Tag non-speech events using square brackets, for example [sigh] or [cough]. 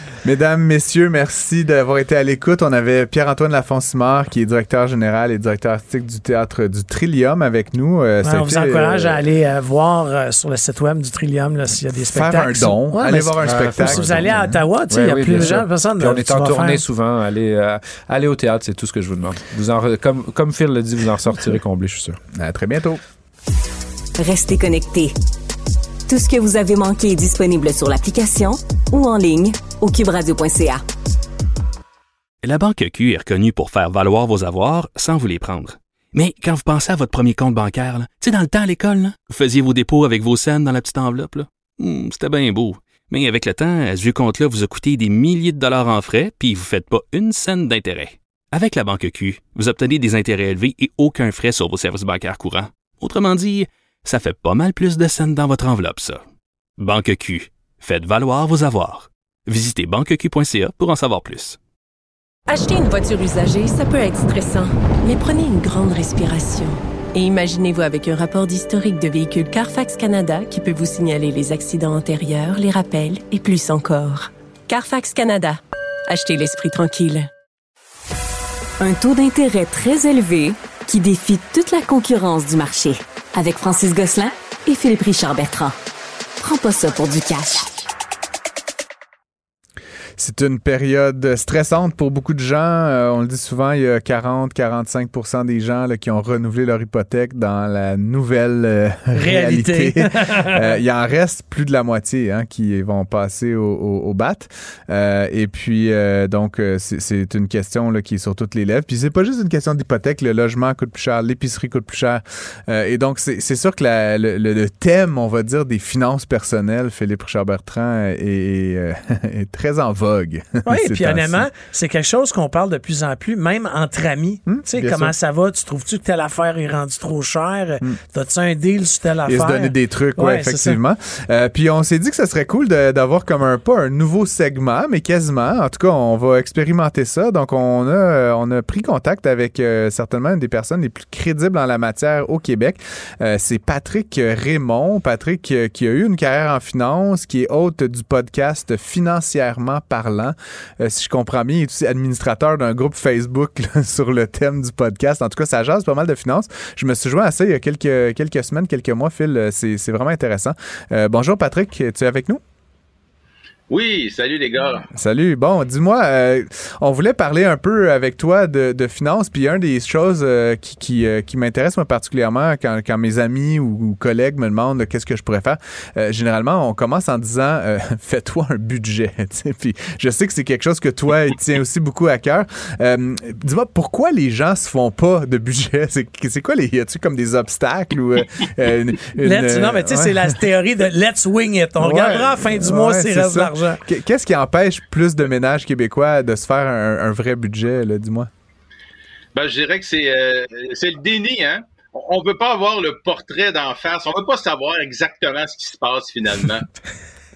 Mesdames, messieurs, merci d'avoir été à l'écoute. On avait Pierre-Antoine Lafonce-Simard, qui est directeur général et directeur artistique du théâtre du Trillium avec nous. Euh, Ouais, on vous encourage euh, à aller euh, voir euh, sur le site web du Trillium s'il y a des faire spectacles. un don, Ouais, aller voir un spectacle. Si vous allez à Ottawa, tu sais, il y a oui, plus de sûr. gens, personne. Puis on est en tournée faire- souvent. Allez, euh, allez au théâtre, c'est tout ce que je vous demande. Vous en, comme, comme Phil l'a dit, vous en sortirez [laughs] comblé, je suis sûr. À très bientôt. Restez connectés. Tout ce que vous avez manqué est disponible sur l'application ou en ligne au cuberadio.ca. La Banque Q est reconnue pour faire valoir vos avoirs sans vous les prendre. Mais quand vous pensez à votre premier compte bancaire, tu sais, dans le temps à l'école, vous faisiez vos dépôts avec vos scènes dans la petite enveloppe. Hmm, C'était bien beau. Mais avec le temps, ce vieux compte-là vous a coûté des milliers de dollars en frais, puis vous ne faites pas une scène d'intérêt. Avec la Banque Q, vous obtenez des intérêts élevés et aucun frais sur vos services bancaires courants. Autrement dit, ça fait pas mal plus de scènes dans votre enveloppe, ça. Banque Q. Faites valoir vos avoirs. Visitez banqueq.ca pour en savoir plus. Acheter une voiture usagée, ça peut être stressant, mais prenez une grande respiration. Et imaginez-vous avec un rapport d'historique de véhicule Carfax Canada qui peut vous signaler les accidents antérieurs, les rappels et plus encore. Carfax Canada. Achetez l'esprit tranquille. Un taux d'intérêt très élevé qui défie toute la concurrence du marché. Avec Francis Gosselin et Philippe Richard Bertrand. Prends pas ça pour du cash. C'est une période stressante pour beaucoup de gens. Euh, on le dit souvent, il y a 40-45% des gens là, qui ont renouvelé leur hypothèque dans la nouvelle euh, réalité. Réalité. [laughs] Euh, il en reste plus de la moitié hein, qui vont passer au, au, au BAT. Et puis, donc, c'est une question là, qui est sur toutes les lèvres. Puis, c'est pas juste une question d'hypothèque. Le logement coûte plus cher, l'épicerie coûte plus cher. Et donc, c'est sûr que la- le, le- le thème, on va dire, des finances personnelles, Philippe Richard Bertrand, est, est, [laughs] est très en vogue. [laughs] Oui, ces puis honnêtement, c'est quelque chose qu'on parle de plus en plus, même entre amis. Hmm, tu sais, comment sûr. ça va? Tu trouves-tu que telle affaire est rendue trop chère? T'as-tu un deal sur telle Et affaire? se donner des trucs, Ouais, c'est effectivement. Euh, puis on s'est dit que ça serait cool d'avoir comme un pas un nouveau segment, mais quasiment. En tout cas, on va expérimenter ça. Donc on a euh, on a pris contact avec euh, certainement une des personnes les plus crédibles en la matière au Québec. Euh, C'est Patrick Raymond, Patrick qui a eu une carrière en finance, qui est hôte du podcast Financièrement parlant. Euh, si je comprends bien, il est aussi administrateur d'un groupe Facebook [laughs] sur le thème du podcast. En tout cas, ça jase pas mal de finances. Je me suis joint à ça il y a quelques, quelques semaines, quelques mois, Phil. Euh, C'est c'est vraiment intéressant. Euh, bonjour Patrick, tu es avec nous? Oui, salut les gars. Salut. Bon, dis-moi, euh, on voulait parler un peu avec toi de, de finances, puis un des choses euh, qui, qui, euh, qui m'intéresse moi particulièrement quand, quand mes amis ou, ou collègues me demandent qu'est-ce que je pourrais faire, euh, généralement on commence en disant euh, [laughs] fais-toi un budget. [laughs] tu sais. puis je sais que c'est quelque chose que toi il tient aussi beaucoup à cœur. Euh, dis-moi pourquoi les gens se font pas de budget? C'est c'est quoi les y a-tu comme des obstacles ou [laughs] une- une, Let's- non, mais tu sais, ouais. c'est la théorie de let's wing it. On Ouais. regardera à la fin du mois Ouais, c'est reste l'argent. Qu- Qu'est-ce qui empêche plus de ménages québécois de se faire un, un vrai budget, là, dis-moi? Ben, je dirais que c'est euh, le déni, hein. On on veut pas avoir le portrait d'en face. On veut pas savoir exactement ce qui se passe finalement. [laughs]